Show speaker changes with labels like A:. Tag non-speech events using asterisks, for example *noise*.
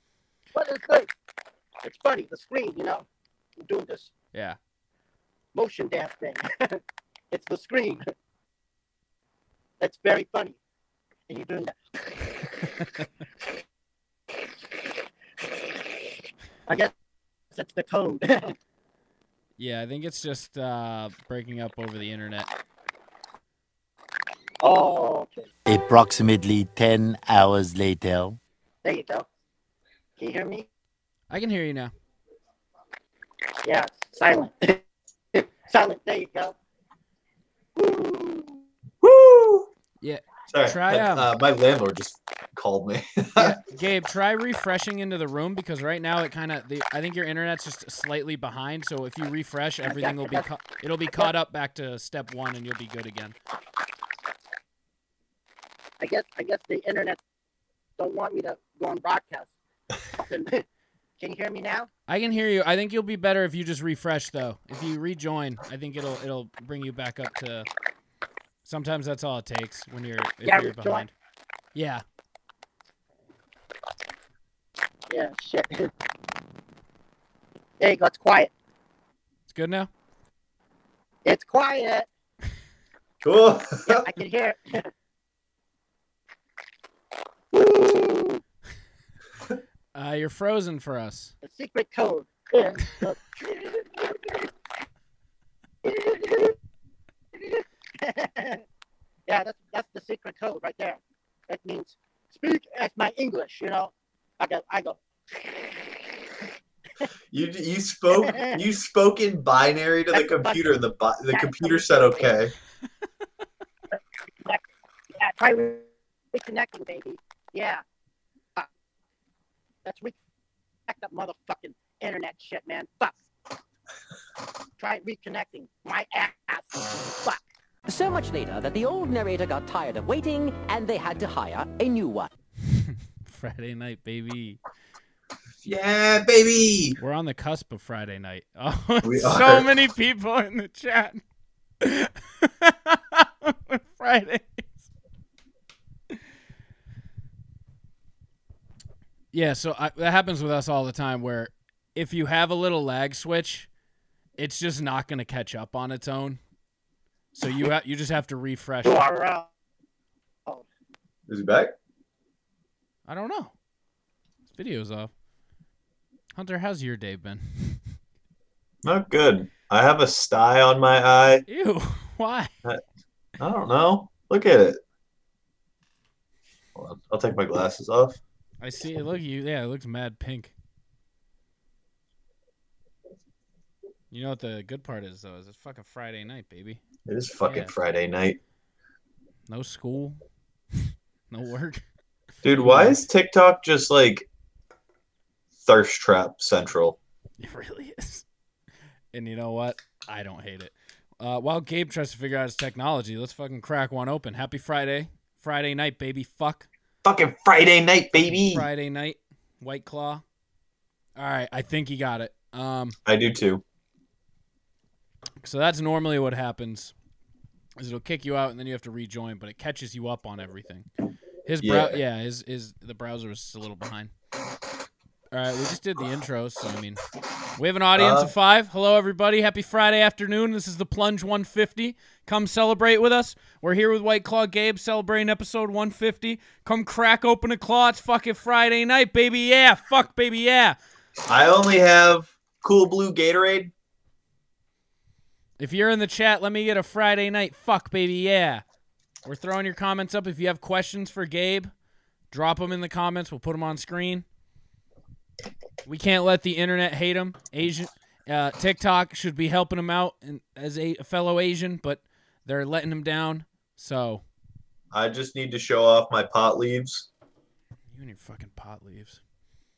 A: what is this? It's funny, the screen, you know. I'm doing this
B: Yeah.
A: motion dance thing. *laughs* it's the screen. It's very funny. And you're doing that. I guess that's the code.
B: Yeah, I think it's just uh breaking up over the internet.
A: oh, okay.
C: Approximately 10 hours later.
A: There you go. Can you hear me?
B: I can hear you now.
A: Yeah, silent. *laughs* silent, there you go.
D: Woo!
B: Yeah.
D: Sorry.
B: Try,
D: uh,
B: um,
D: uh, my landlord just called me. *laughs*
B: Yeah, Gabe, try refreshing into the room because right now it kind of the I think your internet's just slightly behind. So if you refresh, everything will be ca- it'll be caught up back to step one, and you'll be good again.
A: I guess I guess the internet don't want me to go on broadcast. *laughs* Can you hear me now?
B: I can hear you. I think you'll be better if you just refresh though. If you rejoin, I think it'll it'll bring you back up to. Sometimes that's all it takes when you're if
A: Yeah,
B: you're
A: rejoin.
B: behind. Yeah.
A: Yeah, shit. There you go. It's quiet.
B: It's good now.
A: It's quiet.
D: cool. *laughs*
A: Yeah, I can hear. it. *laughs* Woo!
B: Uh, you're frozen for us. *laughs*
A: the secret code. *laughs* is the- yeah, that's that's the secret code right there. That means speak as my English. You know, I go I go.
D: You you
B: *laughs*
D: spoke you spoke in binary to the
A: That's funny.
D: computer, and the bi- the
A: That's
D: computer
A: funny.
D: said okay.
A: Yeah, try re- reconnecting, baby. Yeah. Uh, let's reconnect that motherfucking internet shit, man. Fuck. try reconnecting. My ass. Fuck.
E: So much later that the old narrator got tired of waiting and they had to hire a new one.
B: Friday night, baby.
D: Yeah, baby.
B: We're on the cusp of Friday night. *laughs* Oh,
D: We
B: so
D: are.
B: many people in the chat. *laughs* Fridays. Yeah, so I, that happens with us all the time where if you have a little lag switch, it's just not going to catch up on its own. So you ha- you just have to refresh.
A: You
B: it.
A: are uh,
D: Is he back?
B: I don't know. This video's off. Hunter, how's your day been? *laughs*
D: Not good. I have a sty on my eye.
B: Ew, why?
D: I don't know. Look at it. Hold on. I'll take my glasses off.
B: I see. Look, at you. Yeah, it looks mad pink. You know what the good part is though? Is it's fucking Friday night, baby.
D: It is fucking
B: Yeah.
D: Friday night,
B: No school, *laughs* no work. *laughs*
D: dude. Why is TikTok just like thirst trap central?
B: It really is. And you know what? I don't hate it. Uh, while Gabe tries to figure out his technology, let's fucking crack one open. Happy Friday. Friday night, baby. Fuck.
D: Fucking Friday night, baby.
B: Friday night. White Claw. All right. I think he got it. Um,
D: I do too.
B: so that's normally what happens is it'll kick you out and then you have to rejoin, but it catches you up on everything. His brow
D: Yeah.
B: yeah, his his the browser was just a little behind. All right, we just did the intro, so I mean, we have an audience
D: Uh,
B: of five. Hello, everybody! Happy Friday afternoon. This is the Plunge 150. Come celebrate with us. We're here with White Claw Gabe celebrating episode 150. Come crack open a claw. It's fucking Friday night, baby. Yeah, fuck, baby. Yeah.
D: I only have cool blue Gatorade.
B: If you're in the chat, let me get a Friday night fuck, baby. Yeah. We're throwing your comments up. If you have questions for Gabe, drop them in the comments. We'll put them on screen. We can't let the internet hate him. Asian uh, TikTok should be helping him out and, as a fellow Asian, but they're letting him down. So
D: I just need to show off my pot leaves.
B: you and your fucking pot leaves.